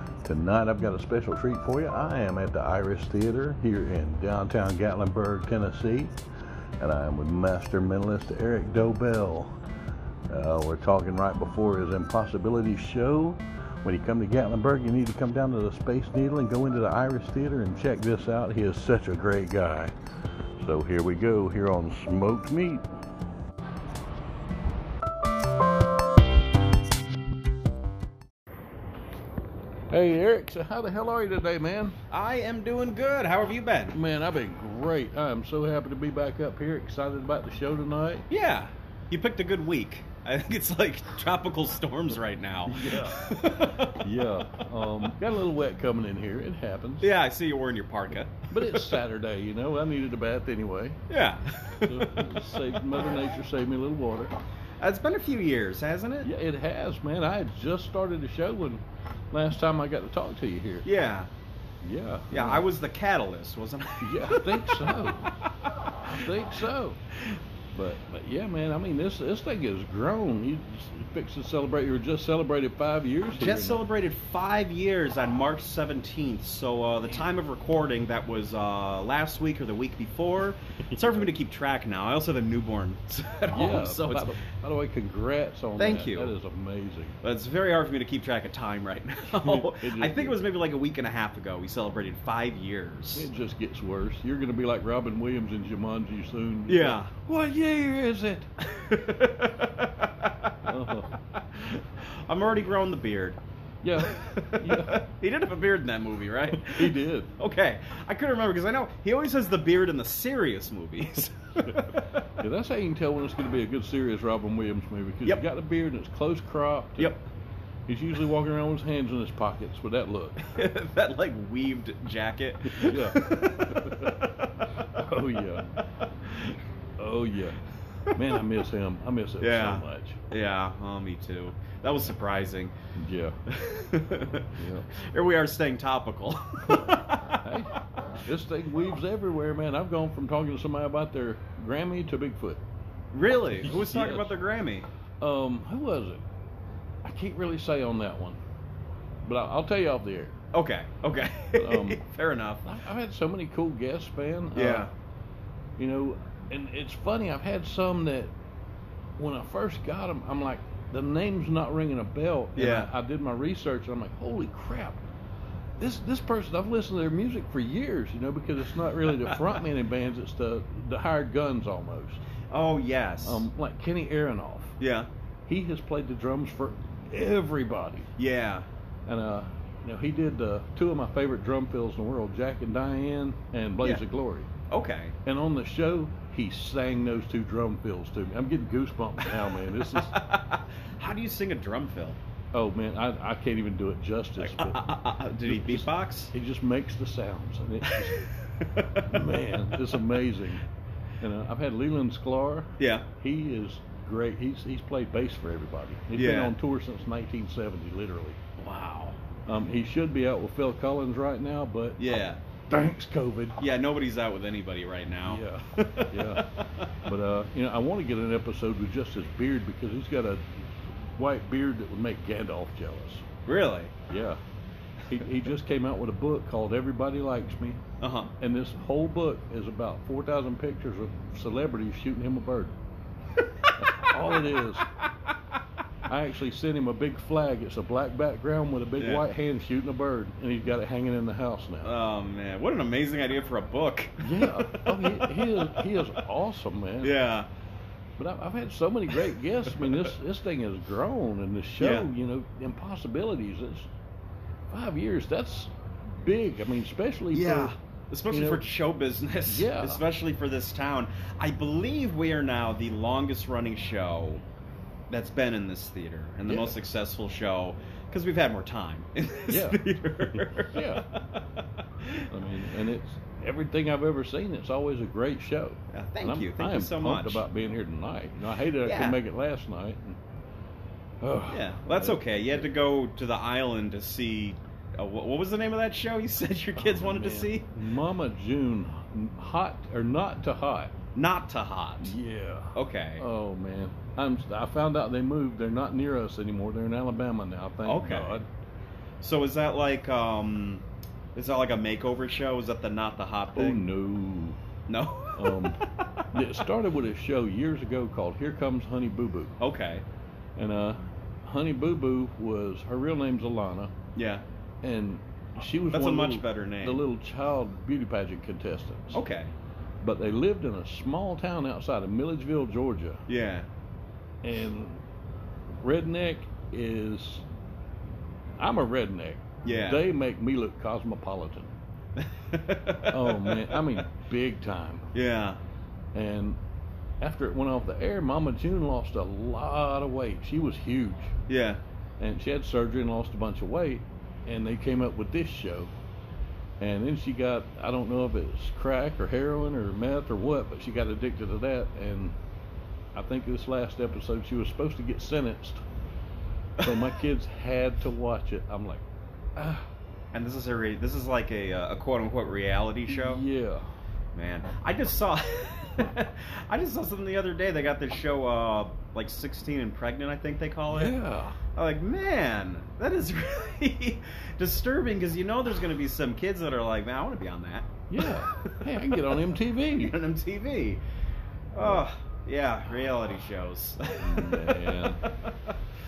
Tonight I've got a special treat for you. I am at the Iris Theater here in downtown Gatlinburg, Tennessee, and I am with master mentalist Eric Dobell. Uh, we're talking right before his Impossibility show. When you come to Gatlinburg, you need to come down to the Space Needle and go into the Iris Theater and check this out. He is such a great guy. So here we go, here on Smoked Meat. Hey Eric, so how the hell are you today, man? I am doing good. How have you been? Man, I've been great. I am so happy to be back up here. Excited about the show tonight. Yeah, you picked a good week. I think it's like tropical storms right now. Yeah. Yeah, um, got a little wet coming in here. It happens. yeah, I see you're wearing your parka. But it's Saturday, you know. I needed a bath anyway. Yeah. So saved, Mother Nature saved me a little water. it's been a few years, hasn't it? Yeah, it has, man. I had just started the show when last time I got to talk to you here. Yeah. Yeah. Yeah, I was the catalyst, wasn't I? Yeah, I think so. I think so. But but yeah, man. I mean, this this thing has grown. You fixed to celebrate. You were just celebrated five years. here Just celebrated five years on March 17th, so uh, the time of recording that was uh, last week or the week before. It's hard for me to keep track now. I also have a newborn at now. home, Yeah. Oh, so uh, by, it's the, by the way, congrats on Thank that. you. That is amazing. But it's very hard for me to keep track of time right now. It is I think it was maybe like a week and a half ago. We celebrated five years. It just gets worse. You're going to be like Robin Williams in Jumanji soon. Yeah. What year is it? Oh. I'm already growing the beard. Yeah. yeah. he did have a beard in that movie, right? He did. Okay, I couldn't remember because I know he always has the beard in the serious movies. Yeah, that's how you can tell when it's going to be a good, serious Robin Williams movie because Yep. he's got the beard and it's close cropped. yep, He's usually walking around with his hands in his pockets with that look. that like weaved jacket. Yeah. Oh, yeah. Oh yeah, man, I miss him. I miss him Yeah. so much. Yeah, oh, me too. That was surprising. Yeah. Here we are staying topical. Hey, this thing weaves everywhere, man. I've gone from talking to somebody about their Grammy to Bigfoot. really? Who was talking Yes. about their Grammy? Um, who was it? I can't really say on that one, but I- I'll tell you off the air. Okay, okay. Um, Fair enough. I- I've had so many cool guests, man. Uh, Yeah. you know, and it's funny. I've had some that when I first got them, I'm like, the name's not ringing a bell. And Yeah. I, I did my research, and I'm like, holy crap. This, this person I've listened to their music for years, you know, because it's not really the frontman in bands; it's the the hired guns almost. Oh, yes. Um, like Kenny Aronoff, yeah, he has played the drums for everybody, yeah. and uh, you know, he did uh, two of my favorite drum fills in the world: Jack and Diane and Blaze Yeah. of Glory. Okay. And on the show, he sang those two drum fills to me. I'm getting goosebumps now, man. This is, How do you sing a drum fill? oh man, I, I can't even do it justice. But Did he beatbox? he just makes the sounds, and it's just, man, it's amazing. And uh, I've had Leland Sklar. Yeah. He is great. He's he's played bass for everybody. He's been Yeah. on tour since 1970, literally. Wow. Um, he should be out with Phil Collins right now, but Yeah. thanks COVID. Yeah, nobody's out with anybody right now. Yeah, yeah. But uh, you know, I want to get an episode with just his beard because he's got a white beard that would make Gandalf jealous. Really? Yeah, he he just came out with a book called Everybody Likes Me, Uh huh. and this whole book is about four thousand pictures of celebrities shooting him a bird. That's all it is. I actually sent him a big flag. It's a black background with a big Yeah. white hand shooting a bird, and he's got it hanging in the house now. Oh man, what an amazing idea for a book. yeah, oh, he, he is he is awesome, man. Yeah. But I've, I've had so many great guests. I mean, this this thing has grown, and the show, Yeah. you know, impossibilities. It's five years. That's big. I mean, especially Yeah. for Especially you know- for show business. Yeah. Especially for this town. I believe we are now the longest running show that's been in this theater and the Yeah. most successful show because we've had more time in this Yeah. theater. Yeah. I mean, and it's everything I've ever seen. It's always a great show. Yeah, And thank I'm- you. Thank I you am so pumped much. about being here tonight. You know, I hated I Yeah. couldn't make it last night. And, oh, Yeah, well, that's okay. You had to go to the island to see. Uh, what, what was the name of that show you said your kids Oh, wanted to man. see? Mama June hot or not to hot. Not to hot. Yeah. Okay. Oh man, I'm. I found out they moved. They're not near us anymore. They're in Alabama now. Thank Okay. God. So is that like um is that like a makeover show? Is that the not the hot Oh thing? no. No. Um, It started with a show years ago called Here Comes Honey Boo Boo, okay. and uh, Honey Boo Boo was her real name's Alana, Yeah. and she was That's one of the a much little- better name. The little child beauty pageant contestants. Okay. But they lived in a small town outside of Milledgeville, Georgia, Yeah. and redneck is. I'm a redneck. Yeah. They make me look cosmopolitan. Oh man, I mean big time. Yeah. And after it went off the air, Mama June lost a lot of weight. She was huge, Yeah. and she had surgery and lost a bunch of weight. And they came up with this show. And then she got I don't know if it was crack or heroin or meth or what, but she got addicted to that. And I think this last episode she was supposed to get sentenced. So my kids had to watch it. I'm like, ah, And this is a re- this is like a, uh, a quote unquote reality show. yeah. Man, I just saw I just saw something the other day. They got this show uh like 16 and pregnant, I think they call it. Yeah. I'm like, man, that is really disturbing because you know there's going to be some kids that are like, man, I want to be on that. Yeah. Hey, I can get on Get MTV. on MTV. Oh, yeah, reality shows. Man.